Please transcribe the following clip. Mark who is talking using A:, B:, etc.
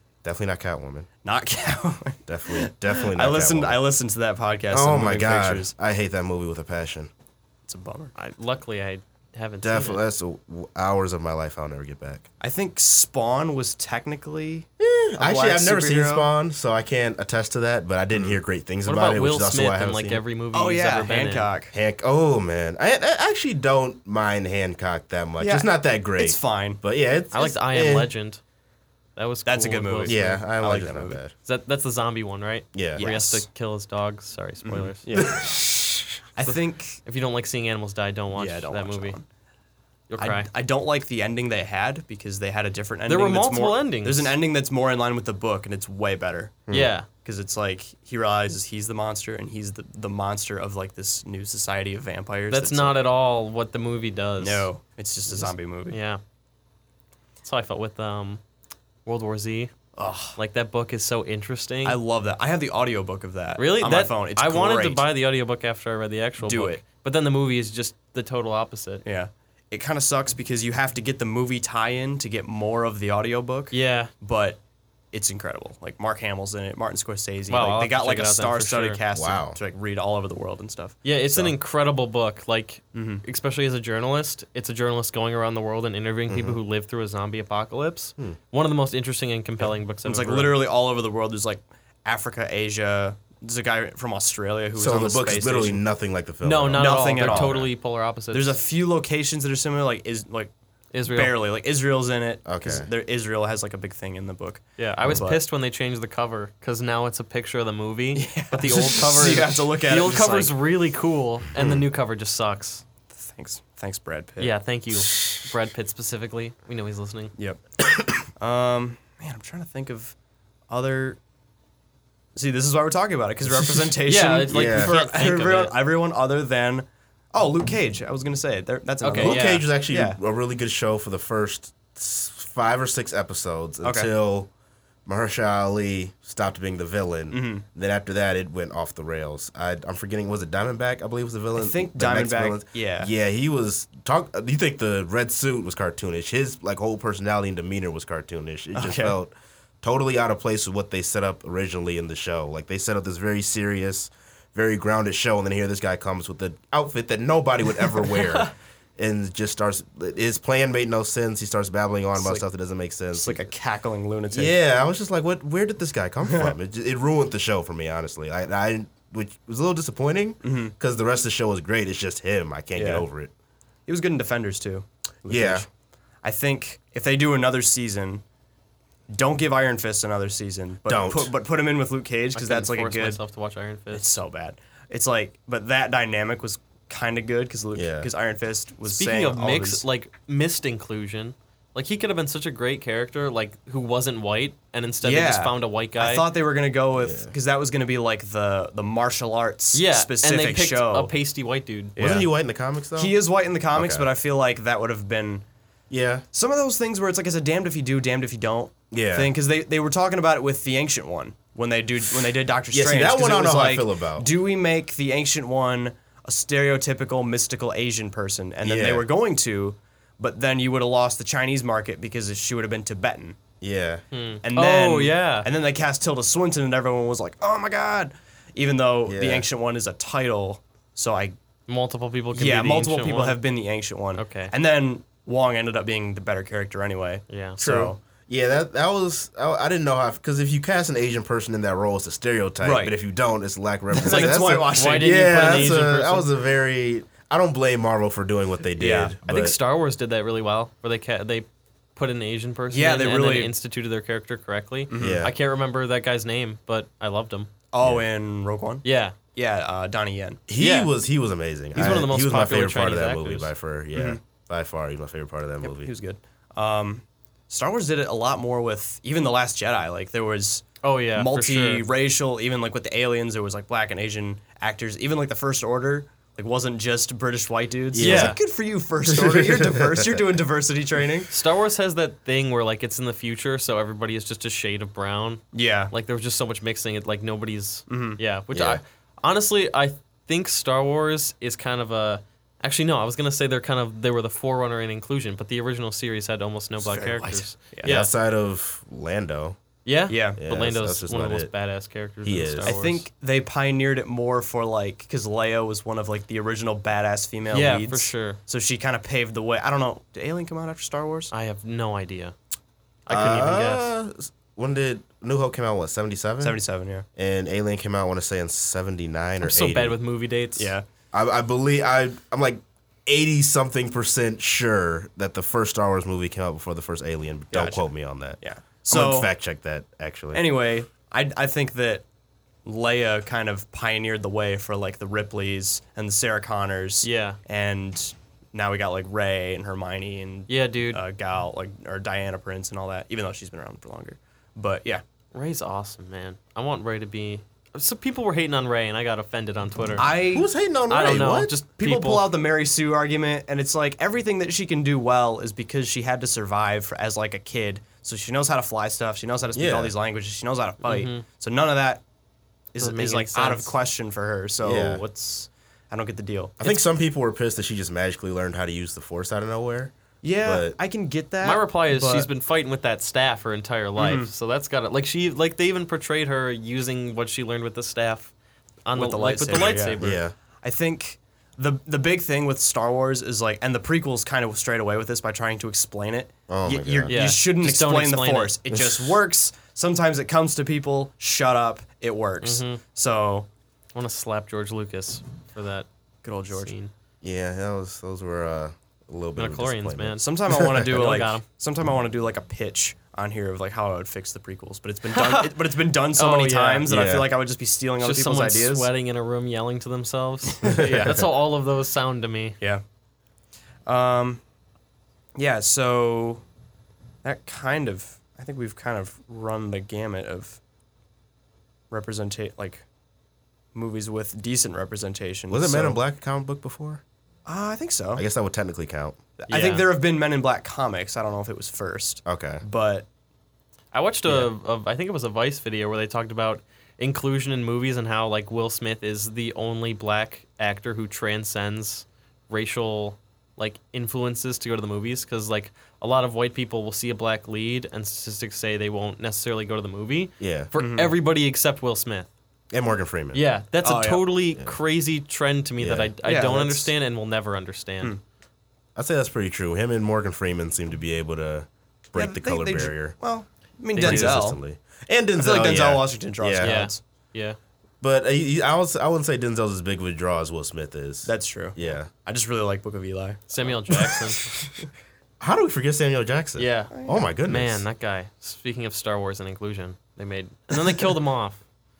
A: definitely not Catwoman.
B: Not Cowboy.
A: Definitely, definitely not.
B: I listened.
A: Catwoman.
B: I listened to that podcast.
A: oh
B: of
A: my
B: moving
A: god,
B: pictures.
A: I hate that movie with a passion.
B: it's a bummer.
C: I, luckily, I haven't
A: Definitely,
C: seen it.
A: that's a, hours of my life I'll never get back.
B: I think Spawn was technically.
A: Actually,
B: black
A: I've never seen
B: superhero.
A: Spawn, so I can't attest to that. But I didn't hear great things
C: What
A: about,
C: about
A: it,
C: Will
A: which is also
C: Smith
A: why I
C: and
A: haven't
C: like
A: seen it.
C: every movie
B: Oh
C: he's
B: yeah,
C: ever been
B: Hancock.
A: Hanc- oh man, I, I actually don't mind Hancock that much.
B: Yeah,
A: it's not that great.
B: It's fine.
A: but yeah, it's,
C: in? I liked
A: it's-
C: I Am
A: eh.
C: Legend. That was
B: That's a
C: cool
B: good
C: with Will
B: movie.
C: Smith.
A: Yeah, I,
B: I like
A: like
B: that
A: that not
B: movie.
A: bad.
C: Is that that's the zombie one, right?
A: Yeah.
C: Where he has
B: Yes.
C: to kill his dog. Sorry,
A: Mm-hmm.
C: spoilers.
B: Yeah. I think.
C: If you don't like seeing animals die, don't watch
B: yeah, I don't
C: that
B: watch
C: movie.
B: one.
C: You'll cry.
B: I, I don't like the ending they had because they had a different ending.
C: There were
B: that's
C: multiple
B: more,
C: endings.
B: There's an ending that's more in line with the book, and it's way better.
C: yeah.
B: Because it's like he realizes he's the monster, and he's the, the monster of like this new society of vampires.
C: That's not at all what the movie does.
B: no, it's just a zombie movie.
C: Yeah. That's how I felt with um, World War Z.
B: Ugh.
C: Like that book is so interesting.
B: I love that. I have the audiobook of that.
C: really
B: on
C: that,
B: my phone. It's
C: I wanted to
B: great.
C: buy the audiobook after I read the actual
B: Do
C: book.
B: it.
C: But then the movie is just the total opposite.
B: Yeah, it kind of sucks because you have to get the movie tie-in to get more of the audiobook.
C: Yeah.
B: but it's incredible. Like Mark Hamill's in it, Martin Scorsese.
C: Wow,
B: like,
C: I'll
B: they
C: have to
B: got like a
C: check it out then for
B: star-studded
C: sure.
B: cast to-
A: Wow.
B: to like read all over the world and stuff.
C: Yeah, it's an
B: So- Mm-hmm.
C: incredible book. Like, especially as a journalist, it's a journalist going around the world and interviewing
B: Mm-hmm.
C: people who lived through a zombie apocalypse. One of the most interesting and compelling books. I've
B: Hmm. It's like
C: ever read.
B: literally all over the world. There's like Africa, Asia. There's a guy from Australia who was
A: So
B: on
A: the book
B: space
A: is literally
B: station.
A: nothing like the film.
C: no,
A: at all.
C: not
B: Nothing at
C: at all. They're
B: all.
C: totally polar opposites.
B: There's a few locations that are similar, like is like
C: Israel.
B: barely like Israel's in it. 'cause
A: Okay.
B: there- Israel has like a big thing in the book.
C: Yeah, I was
B: But-
C: pissed when they changed the cover because now it's a picture of the movie, but the old cover.
B: So you
C: is-
B: have to look at
C: the
B: it
C: old
B: and just Hmm.
C: cover is really cool, and the new cover just sucks.
B: Thanks, thanks, Brad Pitt.
C: Yeah, thank you, Brad Pitt specifically. We know he's listening.
B: Yep. um, man, I'm trying to think of other. See, this is why we're talking about it because representation.
C: Yeah, it's like
A: we
B: for
C: can't think of
B: everyone,
C: it.
B: everyone other than. Oh, Luke Cage. I was gonna say there, that's another
C: Okay,
B: one.
A: Luke
C: yeah.
A: Cage was actually
B: Yeah.
A: a really good show for the first s- five or six episodes
B: Okay.
A: until Mahershala Ali stopped being the villain.
B: Mm-hmm.
A: Then after that, it went off the rails. I, I'm forgetting was it Diamondback? I believe was the villain.
B: I think
A: the next
B: Diamondback-
A: villain.
B: yeah.
A: yeah. He was talk. You think the red suit was cartoonish? His like whole personality and demeanor was cartoonish. It just
B: Okay.
A: felt totally out of place with what they set up originally in the show. Like they set up this very serious, very grounded show, and then here this guy comes with an outfit that nobody would ever wear, and just starts. His plan made no sense. He starts babbling on about
B: like-
A: stuff that doesn't make sense.
B: It's like a cackling lunatic.
A: yeah, I was just like, what? Where did this guy come from? It, ju- it ruined the show for me, honestly. I, I which was a little disappointing because the rest of the show was great. It's just him. I can't get
B: Mm-hmm. Yeah.
A: over it.
B: He was good in Defenders too. Luke
A: Yeah.
B: Cage. I think if they do another season, don't give Iron Fist another season. But
A: Don't.
B: Put, but put him in with Luke Cage because
C: I
B: that's like
C: couldn't
B: a
C: force
B: good.
C: myself to watch Iron
B: It's
C: Fist.
B: so bad. It's like, but that dynamic was kind of good because Luke,
A: Yeah.
B: because Iron Fist was
C: Speaking
B: saying
C: of
B: all
C: mix,
B: these-
C: like missed inclusion, like he could have been such a great character, like who wasn't white, and instead they just found a white guy.
B: I thought they were gonna go with because that was gonna be like the the martial arts
C: yeah,
B: specific
C: and they picked
B: show.
C: a pasty white dude.
B: Yeah.
A: Wasn't he white in the comics though?
B: he is white in the comics,
A: Okay.
B: but I feel like that would have been
A: Yeah.
B: some of those things where it's like it's a damned if you do, damned if you don't
A: Yeah.
B: thing because they, they were talking about it with the ancient one when they do when they did Doctor
A: Yeah, see,
B: Strange.
A: that
B: 'cause
A: one
B: it
A: I don't
B: was
A: know how I
B: like,
A: feel about.
B: Do we make the ancient one a stereotypical mystical Asian person, and then they
A: Yeah.
B: were going to, but then you would have lost the Chinese market because if she would have been Tibetan.
A: Yeah.
B: And
C: Oh,
B: then,
C: yeah.
B: And then they cast Tilda Swinton, and everyone was like, "Oh my god!" Even though the
A: Yeah.
B: Ancient One is a title, so I
C: Multiple people. Can
B: yeah,
C: be the
B: multiple
C: ancient
B: people
C: one.
B: have been the Ancient One.
C: Okay.
B: And then Wong ended up being the better character anyway.
C: Yeah.
B: So
A: True. yeah, that that was I, I didn't know how because if you cast an Asian person in that role, it's a stereotype.
B: Right.
A: But if you don't, it's lack of representation.
B: like
A: That's a-
B: whitewashing.
C: Why didn't you put
A: yeah,
C: an
A: that's
C: Asian
A: a,
C: person?
A: that was a very. I don't blame Marvel for doing what they did.
B: Yeah,
C: I think
A: but-
C: Star Wars did that really well, where they ca- they put an Asian person.
B: Yeah,
C: in
B: they
C: and
B: really- Mm-hmm.
C: then instituted their character correctly.
A: Yeah.
C: I can't remember that guy's name, but I loved him.
B: oh, in Rogue One.
C: Yeah,
B: Yeah, uh, Donnie Yen.
A: He
C: Yeah.
A: was he was amazing.
C: He's one of the most
A: He was
C: popular
A: my favorite part of
C: Chinese
A: that movie
C: actors.
A: by far. Yeah, by far, he's my favorite part of that movie.
B: He was good. Um, Star Wars did it a lot more with even the Last Jedi. Like there was
C: Oh, yeah, for sure.
B: multi-racial. Even like with the aliens, there was like black and Asian actors. Even like the First Order, like wasn't just British white dudes. It was
C: Yeah.
B: like, good for you, First Order. You're diverse. You're doing diversity training.
C: Star Wars has that thing where like it's in the future, so everybody is just a shade of brown.
B: Yeah, like
C: Like there was just so much mixing. It like nobody's.
B: Mm-hmm.
C: Yeah, which
A: Yeah.
C: I honestly I think Star Wars is kind of a. Actually, no. I was gonna say they're kind of they were the forerunner in inclusion, but the original series had almost no black
B: very white.
C: characters.
B: Yeah.
A: yeah. Outside of Lando,
C: Yeah,
B: Yeah. Yeah,
C: But
A: that's-
C: Lando's
A: that's just
C: one of the most
A: not it.
C: badass characters.
A: He
C: in
A: is.
C: Star
B: I
C: Wars.
B: think they pioneered it more for like because Leia was one of like the original badass female
C: Yeah,
B: leads.
C: for sure.
B: So she kind of paved the way. I don't know. Did Alien come out after Star Wars?
C: I have no idea. I couldn't even guess.
A: Uh, when did New Hope came out? What seventy seven?
B: Seventy-seven. Yeah.
A: And Alien came out. I want to say in seventy nine or
C: I'm so
A: 80.
C: bad with movie dates.
B: Uh, Yeah.
A: I, I believe I I'm like eighty something percent sure that the first Star Wars movie came out before the first Alien. but Don't
B: Gotcha.
A: quote me on that.
B: Yeah.
A: So
B: So-
A: fact check that actually.
B: anyway, I, I think that Leia kind of pioneered the way for like the Ripleys and the Sarah Connors.
C: Yeah.
B: And now we got like Ray and Hermione and
C: Yeah, dude.
B: uh, Gal like or Diana Prince and all that. Even though she's been around for longer, but yeah,
C: Ray's awesome, man. I want Ray to be. So people were hating on Ray, and I got offended on Twitter.
B: I
A: Who's hating on Ray?
C: I don't know.
A: What?
C: Just
B: people,
C: people,
B: pull out the Mary Sue argument, and it's like everything that she can do well is because she had to survive for, as like a kid. So she knows how to fly stuff. She knows how to speak
A: Yeah.
B: all these languages. She knows how to fight. So none of that is,
C: Doesn't make
B: is
C: any
B: like out of
C: Mm-hmm. sense.
B: question for her. So
A: Yeah.
B: what's I don't get the deal.
A: I think some people were pissed that she just magically learned how to use the force out of nowhere.
B: Yeah,
A: But-
B: I can get that.
C: My reply is
B: but- Mhm.
C: she's been fighting with that staff her entire life, so that's got to like she like they even portrayed her using what she learned with the staff on
B: With
C: the,
B: the
C: like, with the
B: lightsaber,
C: lightsaber.
A: Yeah.
B: I think the the big thing with Star Wars is like, and the prequels kind of strayed away with this by trying to explain it.
A: Oh
B: You-
A: my
B: you're-
A: God.
B: you
C: Yeah.
B: shouldn't
C: Just don't
B: explain,
C: explain
B: the
C: it.
B: Force. It. just works. Sometimes it comes to people. Shut up. It works.
C: Mm-hmm.
B: So
C: I want to slap George Lucas for that
B: good old George.
C: scene.
A: Yeah, that was, those were uh, a little bit of a
C: Midichlorians, man.
A: disappointment.
B: Sometime I want to do
C: Y'all got
B: like
C: 'em.
B: sometime I want to do like a pitch on here of like how I would fix the prequels, but it's been done. it, but it's been done so
C: Oh,
B: many
C: yeah.
B: times that I
A: Yeah.
B: feel like I would just be stealing other
C: Just
B: people's
C: someone
B: ideas.
C: sweating in a room yelling to themselves. yeah, that's how all of those sound to me.
B: Yeah. Um, yeah. So that kind of, I think we've kind of run the gamut of representate like movies with decent representation.
A: Was it Men
B: so-
A: in Black a comic book before?
B: Uh, I think so.
A: I guess that would technically count.
B: I
C: Yeah.
B: think there have been Men in Black comics. I don't know if it was first,
A: Okay.
B: but
C: I watched a, a I think it was a Vice video where they talked about inclusion in movies and how like Will Smith is the only black actor who transcends racial like influences to go to the movies because like a lot of white people will see a black lead and statistics say they won't necessarily go to the movie
A: Yeah.
C: for
B: Mm-hmm.
C: everybody except Will Smith.
A: And Morgan Freeman.
C: Yeah, that's
B: Oh,
C: a
B: yeah.
C: totally crazy trend to me
A: Yeah. Hmm.
C: that I, I
B: Yeah,
C: don't
B: that's-
C: understand and will never understand.
A: I'd say that's pretty true. Him and Morgan Freeman seem to be able to break
B: Yeah,
A: the
B: they-
A: color
B: they dr-
A: barrier
B: well, I mean
C: They
A: pretty
C: do.
B: Denzel.
A: consistently. And Denzel,
B: I feel like Denzel
A: yeah.
B: Washington draws
A: Yeah.
C: Yeah.
B: crowds.
C: Yeah.
A: But uh, he- I, was, I wouldn't say Denzel's as big of a draw as Will Smith is.
B: That's true.
A: yeah.
B: I just really like Book of Eli.
C: Samuel Jackson.
A: How do we forget Samuel Jackson?
C: yeah.
A: Oh my goodness.
C: Man, that guy. Speaking of Star Wars and inclusion, they made and then they killed him off.